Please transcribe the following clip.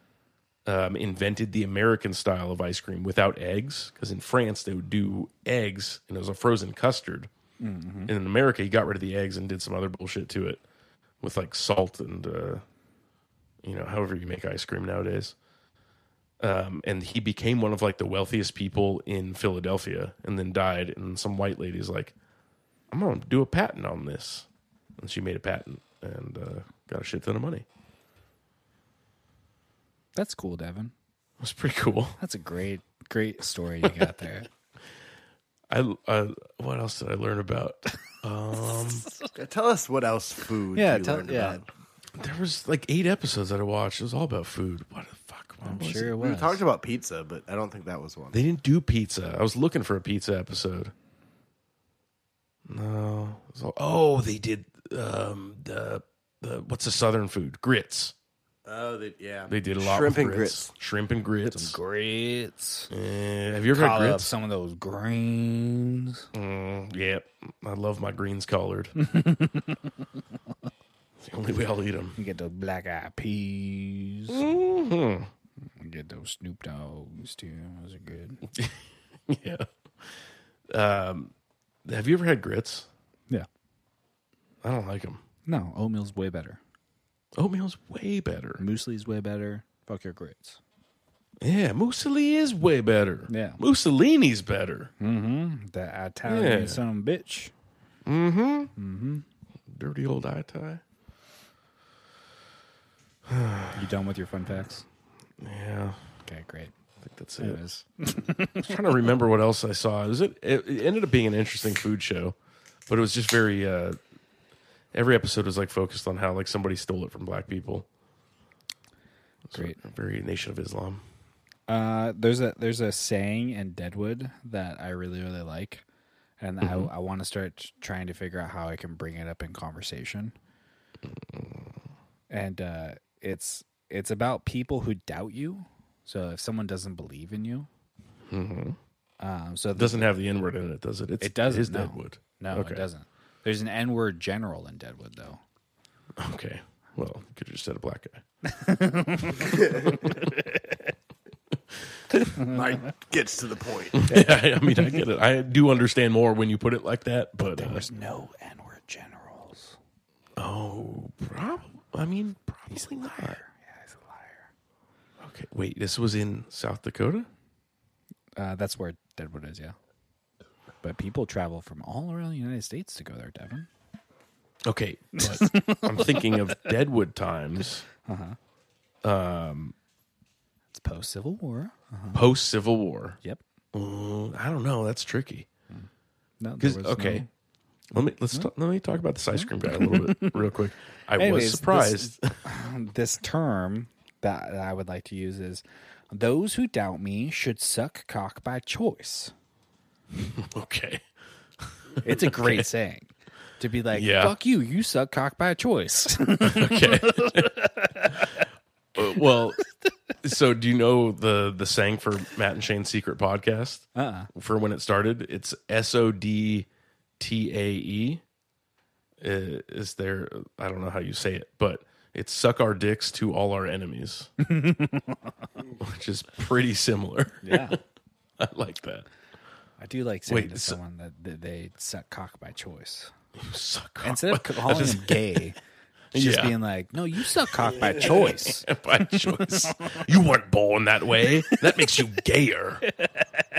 um, invented the American style of ice cream without eggs. Because in France, they would do eggs and it was a frozen custard. And in America, he got rid of the eggs and did some other bullshit to it with like salt and uh, you know however you make ice cream nowadays. Um, and he became one of like the wealthiest people in Philadelphia, and then died. And some white lady's like, "I'm gonna do a patent on this," and she made a patent and uh, got a shit ton of money. That's cool, Devin. It was pretty cool. That's a great, great story you got there. I, I what else did I learn about? Tell us what else food. yeah, you tell, learned yeah. about. There was like eight episodes that I watched. It was all about food. What the fuck? What I'm was sure it? it We was. talked about pizza, but I don't think that was one. They didn't do pizza. I was looking for a pizza episode. No. It was all- oh, they did um the the what's the southern food? Grits. Oh, they, yeah. They did a lot Shrimp with and grits. grits. Shrimp and grits. grits. Eh, have you ever had Call up grits? some of those greens. Mm, yep. I love my greens collared. it's the only way I'll eat them. You get those black eyed peas. Mm-hmm. You get those Snoop Dogs too. Those are good. yeah. Um have you ever had grits? Yeah. I don't like them. No, oatmeal's way better. Oatmeal's way better. Muesli's way better. Fuck your grits. Yeah, Mussolini is way better. Yeah. Mussolini's better. That Italian Yeah. son of a bitch. Dirty old eye tie. You done with your fun facts? Yeah, Okay, great. I think that's There it. it is. I'm trying to remember what else I saw. It was it, it ended up being an interesting food show, but it was just very. Uh, every episode was like focused on how like somebody stole it from black people. It was Great. very Nation of Islam. Uh, there's a there's a saying in Deadwood that I really really like, and I, I want to start trying to figure out how I can bring it up in conversation. And uh, it's it's about people who doubt you. So if someone doesn't believe in you, um, so It the- doesn't have the N word in it, does it? It's, it doesn't. Is no. Deadwood? No, Okay. it doesn't. There's an N word general in Deadwood though. Okay. Well, you could have just said a black guy. Mike gets to the point. Yeah, I mean, I get it. I do understand more when you put it like that, but uh, There's no N word generals. oh, prob- I mean, probably not. Yeah, he's a Okay, wait, this was in South Dakota. liar. Uh, that's where Deadwood is. Yeah, but people travel from all around the United States to go there, Devin. Okay, but I'm thinking of Deadwood times, It's post Civil War. post Civil War. Yep. Mm, I don't know. That's tricky. No, there Because was okay, no- let me let's ta- let me talk about this ice cream guy a little bit real quick. I Anyways, was surprised. this term that I would like to use is those who doubt me should suck cock by choice. okay, It's a great saying to be like, Yeah. fuck you, you suck cock by choice. okay. Uh, well, so do you know the the saying for Matt and Shane's secret podcast Uh-uh. for when it started? It's S O D T A E. Uh, Is there? I don't know how you say it, but it's suck our dicks to all our enemies, which is pretty similar. yeah. I like that. I do like saying Wait, to so- someone that, that they suck cock by choice. Suck Instead of cock- calling them gay, it's just Yeah. being like, no, you suck cock by choice. by choice. You weren't born that way. That makes you gayer.